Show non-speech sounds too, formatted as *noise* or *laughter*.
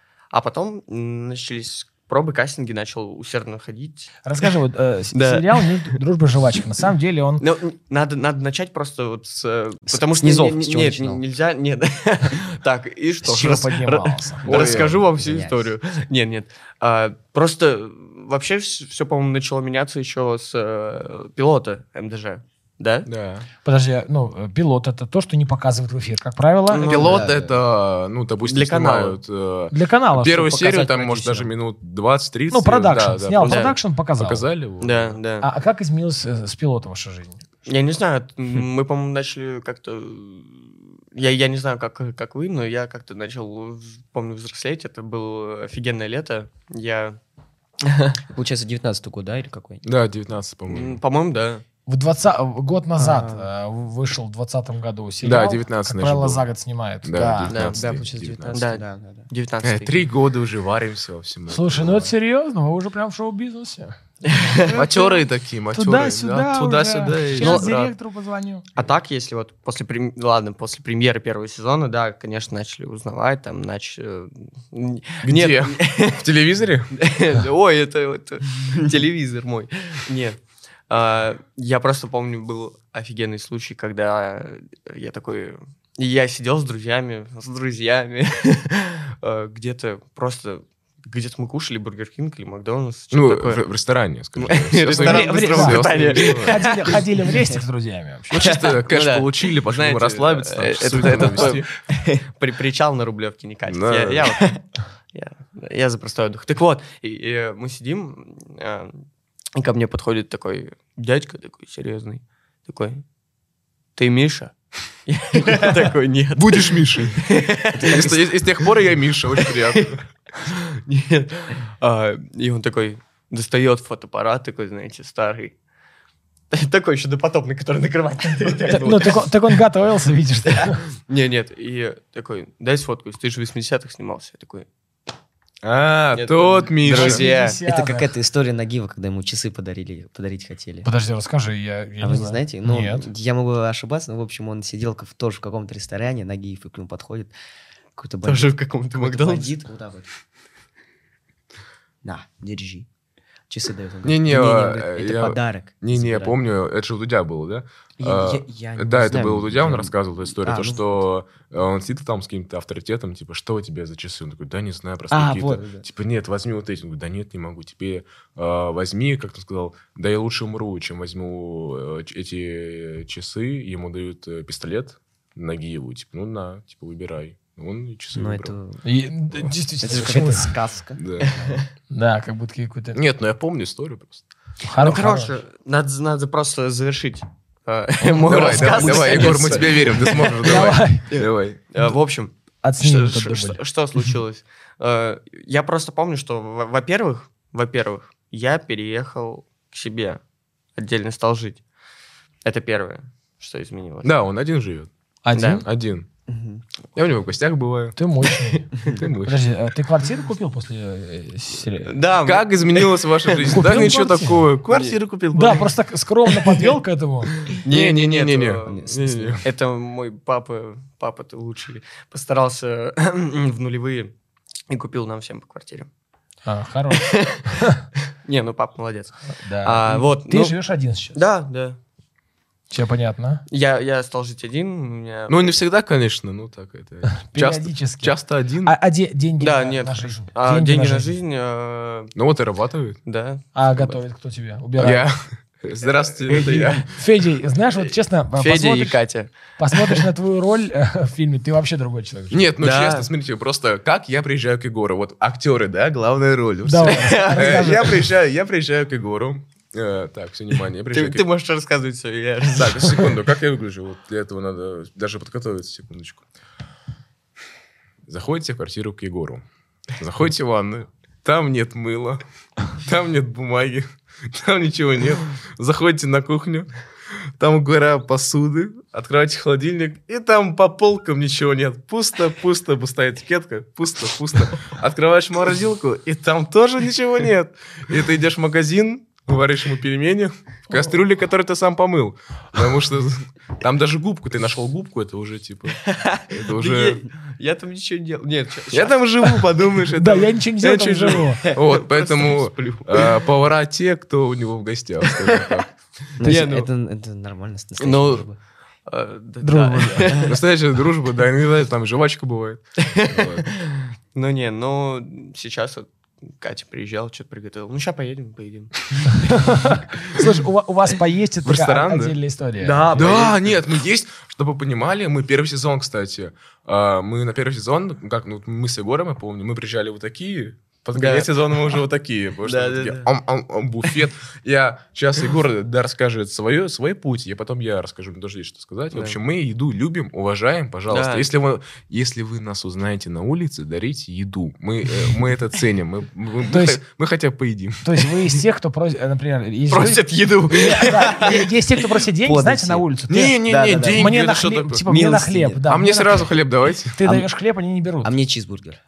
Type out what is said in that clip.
А потом м, начались пробы, кастинги, начал усердно ходить. Расскажи, вот э, с- Да. сериал «Мир, «Дружба жвачка». На самом деле он... Но м, Ну, надо, надо начать просто вот с... э, С- Потому с что... низов, не- с не- чего Нет, начинал? не- нельзя... Нет. *laughs* Так, и *laughs* что? С чего Рас- *laughs* поднимался? Ой, Расскажу вам всю извиняюсь. историю. *laughs* Нет, нет. А, просто вообще все, по-моему, начало меняться еще с э, пилота МДЖ. Да? Да. Подожди, ну, э, пилот — это то, что не показывают в эфир, как правило. Ну, Пилот да, да. это, ну, допустим, Для канала. снимают, э, Для канала. Первую чтобы показать серию, там, может, даже продюсеру. минут 20-30. Ну, продакшн. да, да, Снял просто да. продакшн, показал. Показали его. Да, да. А, а как изменилась э, с пилота ваша жизнь? Я не знаю, мы, по-моему, начали как-то... Я, я не знаю, как, как вы, но я как-то начал, в- помню, взрослеть. Это было офигенное лето. Я, Получается, 19 год, да, или какой? Да, 19, м, по-моему. по-моему, да. В 20, в- год назад А. э, в- вышел в 20 году сериал. Да, 19 Как начал правило, был. за год снимают. Да, Да. 19, да, получается, 19. 19. Да. да, да. да. 19 Э, Три года уже варимся во всем. ну этом. *laughs* Слушай, ну это серьезно, мы уже прям в шоу-бизнесе. Матерые такие, матерые. Туда-сюда да, Туда-сюда. и Сейчас обратно. директору позвоню. А так, если вот после, прем- ладно, после премьеры первого сезона, да, конечно, начали узнавать, там, э, начали... *laughs* Где? *laughs* В телевизоре? *laughs* Ой, это вот телевизор мой. Нет. А, Я просто помню, был офигенный случай, когда я такой... и Я сидел с друзьями, с друзьями. *laughs* а, Где-то просто... Где-то мы кушали Бургер Кинг или Макдональдс. что-то Ну, такое. в в ресторане, скажем. *laughs* Ресторан Вре- быстрого Всё питания. остальное. Ходили, ходили в рестик с друзьями Ну, вообще. чисто кэш Ну да. получили, пошли Знаете, мы расслабиться. там, э, часы это- это навести. *laughs* При- причал на Рублевке не катит. Да. Я, я вот- я- я за простой отдых. Так вот, и, и мы сидим, э, и ко мне подходит такой дядька, такой серьезный, такой, ты Миша? *laughs* Я Такой, нет. Будешь *laughs* Мишей. И с- и- и с тех пор я Миша, очень приятно. Нет. А, И он такой достает фотоаппарат, такой, знаете, старый. *laughs* Такой еще допотопный, который накрывать. *laughs* Так, Ну, так он- так он готовился, видишь. *laughs* да. Не, нет. И такой, дай сфоткаюсь, ты же в 80-х снимался. Я такой, А, Нет, тот Миша. друзья. Это 50-х. какая-то история Нагива, когда ему часы подарили, подарить хотели. Подожди, расскажи, я, я а вы не не знаю. знаете? Ну, Нет. я могу ошибаться, но, в общем, он сидел в- тоже в каком-то ресторане, Нагиев и к нему подходит. Какой-то бандит. тоже в каком-то какой-то Макдональдсе. бандит, вот так вот. На, держи. Часы дает. Он Не-не, «Не-не», а, он говорит, это я- подарок. Не-не, я Забирай. помню, это же у Дудя было, да? Я- а, я- я не Да, это знаю, был у Дудя, он я- рассказывал эту историю, А, то, ну что э, он сидит там с каким-то авторитетом, типа, что у тебя за часы? Он такой, да не знаю, просто А, какие-то. вот, да. Типа, нет, возьми вот эти. Он говорит, да нет, не могу. Тебе э, возьми, как ты сказал, да я лучше умру, чем возьму э, ч- эти часы. Ему дают э, пистолет Нагиеву, типа, ну на, типа, выбирай. Он и часы Ну, выбрал. это... И, да, действительно, Это же почему какая-то это? сказка. Да. *laughs* Да, как будто какой-то... Нет, ну я помню историю просто. Хоро- Ну, короче, надо, надо просто завершить э, *laughs* мой Давай, рассказ. давай, давай, наконец-то. Егор, мы тебе верим, ты сможешь, давай. Давай, Давай. Э, В общем, отснимем что, этот что- дубль. что- что случилось? Э, Я просто помню, что, во- во-первых, во-первых, я переехал к себе, отдельно стал жить. Это первое, что изменилось. Да, он один живет. Один? Один. Мгм. Я у него в гостях *laughs* бываю. Ты *laughs* мощный. ты мышь. Подожди, а ты квартиру купил после э, сериала? Да, м- Как изменилась ваша жизнь? ну, Купил Да ничего квартиру? такого. Квартиру купил. Да, просто так скромно подвел к *laughs* этому. Не-не-не-не-не. это, Не-не-не. э, Это мой папа, папа ты лучший, постарался *clears throat* в нулевые и купил нам всем по квартире. А, Хорош, Не, ну пап молодец. да. А, вот, Ты ну, живешь один сейчас. Да, да. Тебе понятно? Я, я стал жить один, у меня... Ну, не всегда, конечно, ну *laughs* так это. Часто, Периодически. часто один. А, а де- деньги Да, на, нет. на жизнь? а деньги, на жизнь, э, Ну вот и работает. да. А готовит кто тебе? Убирает. Я. *laughs* Здравствуйте, *laughs* это я. Федя, знаешь, вот честно, *laughs* Федя и посмотришь, Катя. посмотришь на твою роль э, в фильме, ты вообще другой человек. Нет, ну Да. честно, смотрите, просто как я приезжаю к Егору. Вот актеры, да, главная роль. всё. *laughs* *laughs* Давай, Э, расскажи. Я приезжаю, я приезжаю к Егору. Э, Так, все, внимание, я Ты, приезжаю к ты можешь рассказывать все, я... Так, секунду, как я выгляжу? Вот для этого надо даже подготовиться, секундочку. Заходите в квартиру к Егору. Заходите в ванную. Там нет мыла, там нет бумаги, *laughs* там ничего нет. Заходите на кухню, там гора посуды, открывайте холодильник, и там по полкам ничего нет. Пусто, пусто, пустая этикетка, пусто, пусто. Открываешь морозилку, и там тоже ничего нет. И ты идешь в магазин, варишь ему пельмени в кастрюле, которую ты сам помыл. Потому что там даже губку, ты нашел губку, это уже типа... Это уже... Я там ничего не делал. Нет, щас- Я там живу, *laughs* подумаешь. это- Да, я ничего не делаю, Я там чужой. живу. Вот, поэтому э, повара те, кто у него в гостях. скажем так. Ну, Не, это- ну- это, это нормально. с- настоящей Ну, дружбой. э, да- Дружба. да. Настоящая дружба, да, иногда там жвачка бывает. Вот. Ну не, ну сейчас вот Катя приезжала, что-то приготовила. Ну, сейчас поедем, поедим. Слушай, у, ва- у вас поесть это В ресторан, такая да? отдельная история. Да, А, нет, мы есть, чтобы вы понимали, мы первый сезон, кстати, а, мы на первый сезон, ну, как ну, мы с Егором, я помню, мы приезжали вот такие, под Да. конец сезона мы уже вот такие, потому что Да, мы да, такие, да. «Ам, ам, ам, буфет. Я сейчас Егор да, расскажет свое, свой путь, я потом я расскажу, мне тоже есть что сказать. В Да. общем, мы еду любим, уважаем, пожалуйста. Да. Если, вы, если вы нас узнаете на улице, дарите еду. Мы, э, мы это ценим, мы, мы- мы То есть- хо- мы хотя бы поедим. То есть вы из тех, кто просит, э, например, есть люди- Просят *laughs* еду. Да, е- есть те, кто просит деньги, Подать знаете, на себе. улицу. Ты- Не-не-не, да, да, да. деньги, Мне это на что хлеб, такое? типа, мне на Милости хлеб, нет. да. а мне на сразу хлеб. *laughs* хлеб давайте. Ты А м- даешь хлеб, они не берут. А мне чизбургер.